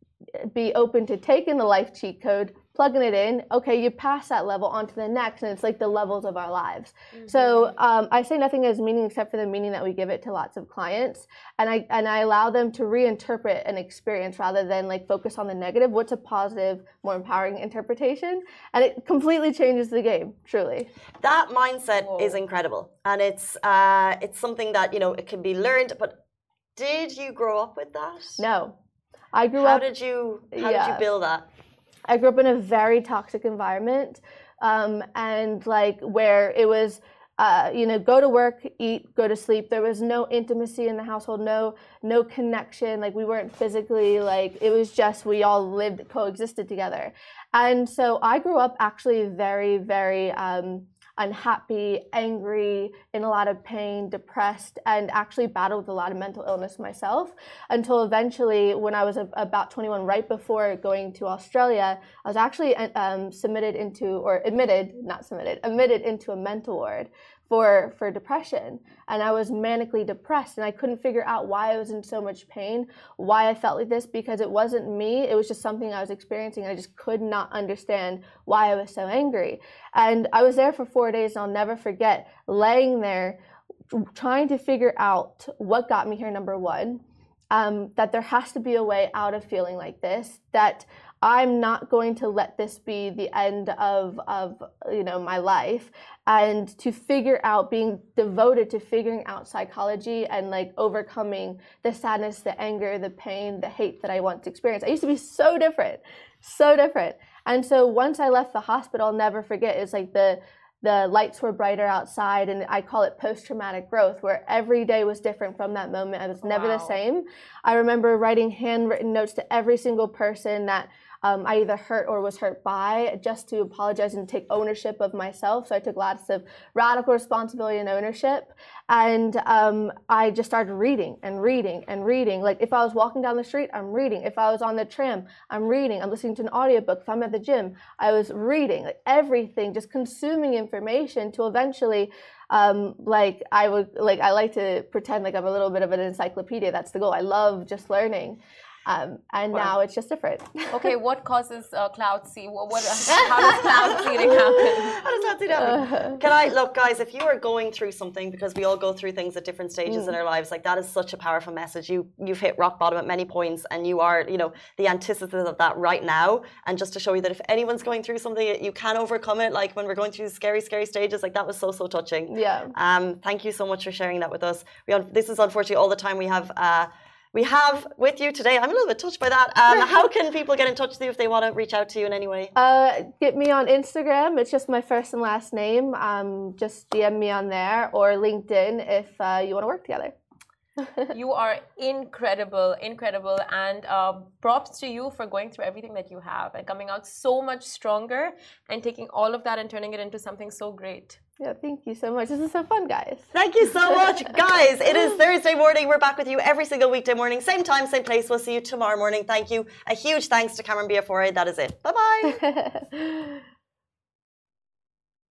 be open to taking the life cheat code, plugging it in. Okay, you pass that level onto the next, and it's like the levels of our lives. So um, I say nothing has meaning except for the meaning that we give it to lots of clients, and I and I allow them to reinterpret an experience rather than like focus on the negative. What's a positive, more empowering interpretation? And it completely changes the game. Truly. That mindset Whoa. is incredible, and it's uh, it's something that you know it can be learned. But did you grow up with that? No, I grew How up. did you how did you build that? I grew up in a very toxic environment, um, and like where it was, uh, you know, go to work, eat, go to sleep. There was no intimacy in the household, no no connection. Like we weren't physically like it was just we all lived coexisted together, and so I grew up actually very very. Um, unhappy, angry, in a lot of pain, depressed, and actually battled with a lot of mental illness myself until eventually, when I was a, about 21, right before going to Australia, I was actually um, submitted into, or admitted, not submitted, admitted into a mental ward for for depression. And i was manically depressed and i couldn't figure out why i was in so much pain why i felt like this because it wasn't me. It was just something i was experiencing i just could not understand why i was so angry. And i was there for four days and i'll never forget laying there trying to figure out what got me here number one um, that there has to be a way out of feeling like this that I'm not going to let this be the end of of you know my life and to figure out being devoted to figuring out psychology and like overcoming the sadness, the anger, the pain, the hate that I want to experience. I used to be so different, so different. And so once I left the hospital, I'll never forget it's like the the lights were brighter outside and i call it post-traumatic growth where every day was different from that moment i was never wow. the same i remember writing handwritten notes to every single person that um, I either hurt or was hurt by, just to apologize and take ownership of myself. So I took lots of radical responsibility and ownership. And um, I just started reading and reading and reading. Like if I was walking down the street, I'm reading. If I was on the tram, I'm reading. I'm listening to an audiobook. If I'm at the gym, I was reading. Like everything, just consuming information to eventually um, like I would like I like to pretend like I'm a little bit of an encyclopedia. That's the goal. I love just learning. Um, and wow. now it's just different. okay, what causes uh, cloud seeding? What, what, how does cloud seeding happen? how does cloud seeding happen? Can I look, guys? If you are going through something, because we all go through things at different stages mm. in our lives, like that is such a powerful message. You you've hit rock bottom at many points, and you are, you know, the antithesis of that right now. And just to show you that if anyone's going through something, you can overcome it. Like when we're going through scary, scary stages, like that was so so touching. Yeah. Um. Thank you so much for sharing that with us. We this is unfortunately all the time we have. Uh, we have with you today. I'm a little bit touched by that. Um, how can people get in touch with you if they want to reach out to you in any way? Uh, get me on Instagram. It's just my first and last name. Um, just DM me on there or LinkedIn if uh, you want to work together. you are incredible, incredible, and uh, props to you for going through everything that you have and coming out so much stronger and taking all of that and turning it into something so great. Yeah, thank you so much. This is so fun, guys. Thank you so much, guys. It is Thursday morning. We're back with you every single weekday morning, same time, same place. We'll see you tomorrow morning. Thank you. A huge thanks to Cameron Biafore. That is it. Bye bye.